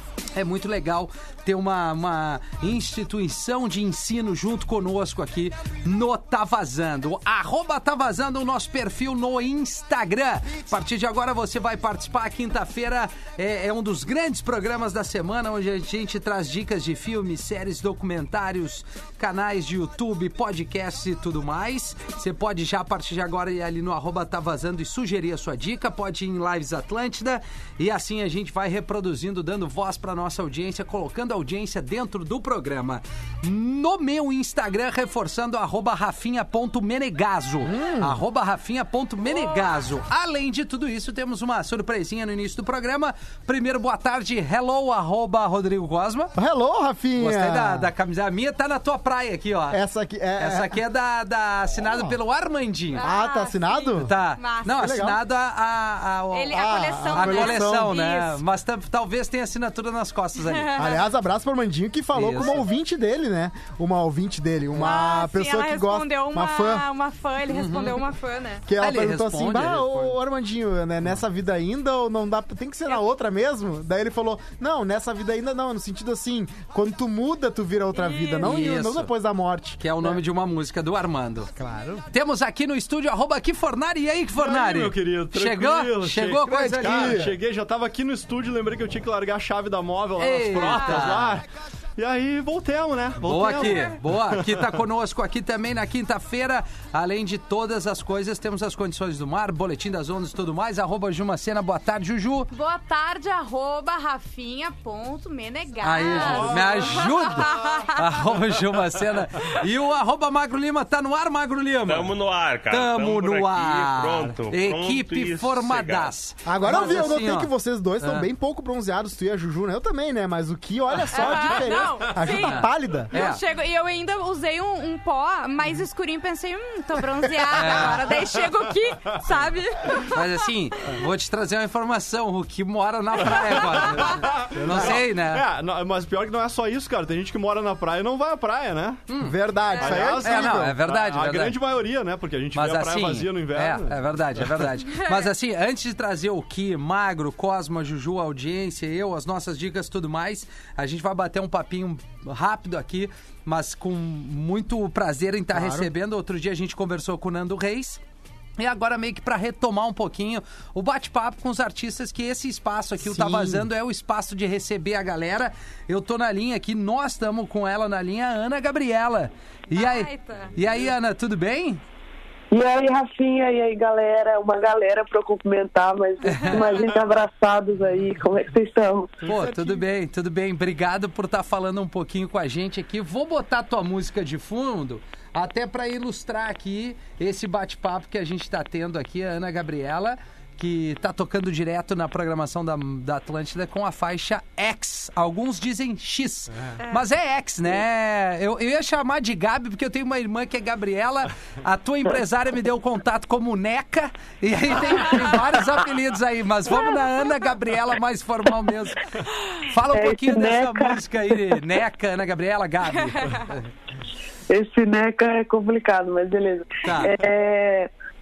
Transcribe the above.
É muito legal ter uma, uma instituição de ensino junto conosco aqui no Tá Vazando. Arroba Tá Vazando o nosso perfil no Instagram. A partir de agora você vai participar. Quinta-feira é, é um dos grandes programas da semana, onde a gente traz dicas de filmes, séries, documentários, canais de YouTube, podcasts e tudo mais. Você pode já, a partir de agora, ir ali no arroba Tá Vazando e sugerir a sua dica. Pode ir em Lives Atlântida. E assim a gente vai reproduzindo, dando voz para nossa audiência, colocando a audiência dentro do programa. No meu Instagram, reforçando arroba rafinha.menegaso. Arroba rafinha.menegaso. Além de tudo isso, temos uma surpresinha no início do programa. Primeiro, boa tarde, hello, arroba Rodrigo Cosma. Hello, Rafinha! Gostei da, da camisa. A minha tá na tua praia aqui, ó. Essa aqui é. Essa aqui é da, da assinada pelo Armandinho. Ah, tá assinado? Tá. Massa. Não, assinada a, a, a, Ele, Ah, a coleção a coleção, né? Isso. Mas talvez tenha assinatura nas costas ali. Aliás, abraço pro Armandinho que falou Isso. com uma ouvinte dele, né? Uma ouvinte dele, uma Ah, sim, pessoa ela que gosta. respondeu uma, Uma fã. uma fã, ele respondeu uma fã, né? Que ela Ele perguntou assim: responde, ele bah, ô Armandinho, né, nessa vida ainda ou não dá. Tem que ser na outra mesmo? Daí ele falou: Não, nessa vida ainda não. No sentido assim, quando tu muda, tu vira outra vida. Não, Isso. não depois da morte. Que é o nome de uma música do Armando. Claro. Temos aqui no estúdio, arroba Kifornari. E aí, Kifornari? E aí, meu querido, Chegou? tranquilo, Chegou cheguei. coisa Cara, aqui. cheguei, já tava aqui no estúdio, lembrei que eu tinha que largar a chave da móvel lá Eita. nas frotas lá. E aí, voltemos, né? Boa Voltemos. aqui, boa. Aqui tá conosco aqui também na quinta-feira. Além de todas as coisas, temos as condições do mar, boletim das ondas e tudo mais. Arroba Jumacena, boa tarde, Juju. Boa tarde, arroba rafinha.menegas. Aí, Juju, me ajuda. arroba Jumacena. E o arroba Magro Lima tá no ar, Magro Lima? Tamo no ar, cara. Tamo por no aqui, ar. Pronto. Equipe pronto formadas. Agora eu Mas vi, eu assim, notei ó, que vocês dois estão Ah. bem pouco bronzeados, tu e a Juju, né? Eu também, né? Mas o que, olha só a diferença. Não, a Ju sim. tá pálida. É. Eu chego, e eu ainda usei um, um pó mais escurinho, pensei, hum, tô bronzeada É. agora. Daí chego aqui, sabe? Mas assim, vou te trazer uma informação. O que mora na praia agora. Eu não sei, né? É, não, mas pior que não é só isso, cara. Tem gente que mora na praia e não vai à praia, né? Verdade, isso aí é Aliás, É, não, é verdade, a, a verdade. grande maioria, né? Porque a gente Mas vê a praia assim, vazia no inverno. É, é verdade, é verdade. Mas assim, antes de trazer o Ki, Magro, Cosma, Juju, a audiência, eu, as nossas dicas tudo mais, a gente vai bater um papinho rápido aqui, mas com muito prazer em estar recebendo. Outro dia a gente conversou com o Nando Reis. E agora meio que pra retomar um pouquinho o bate-papo com os artistas, que esse espaço aqui, o Tá Sim. Vazando, é o espaço de receber a galera. Eu tô na linha aqui, nós estamos com ela na linha, Ana Gabriela. E aí, e aí, Ana, tudo bem? E aí, Rafinha, e aí, galera? Uma galera pra eu cumprimentar, mas gente abraçados aí. Como é que vocês estão? Pô, tudo bem, tudo bem. Obrigado por estar falando um pouquinho com a gente aqui. Vou botar tua música de fundo, até para ilustrar aqui esse bate-papo que a gente está tendo aqui, a Ana Gabriela, que tá tocando direto na programação da, da Atlântida com a faixa X. Alguns dizem X, mas é X, né? Eu, eu ia chamar de Gabi, porque eu tenho uma irmã que é Gabriela, a tua empresária me deu contato como Neca, e aí tem, tem vários apelidos aí, mas vamos na Ana Gabriela mais formal mesmo. Fala um É, pouquinho dessa Neca. música aí, Neca, Ana Gabriela, Gabi. Esse NECA é complicado, mas beleza. Tá. É,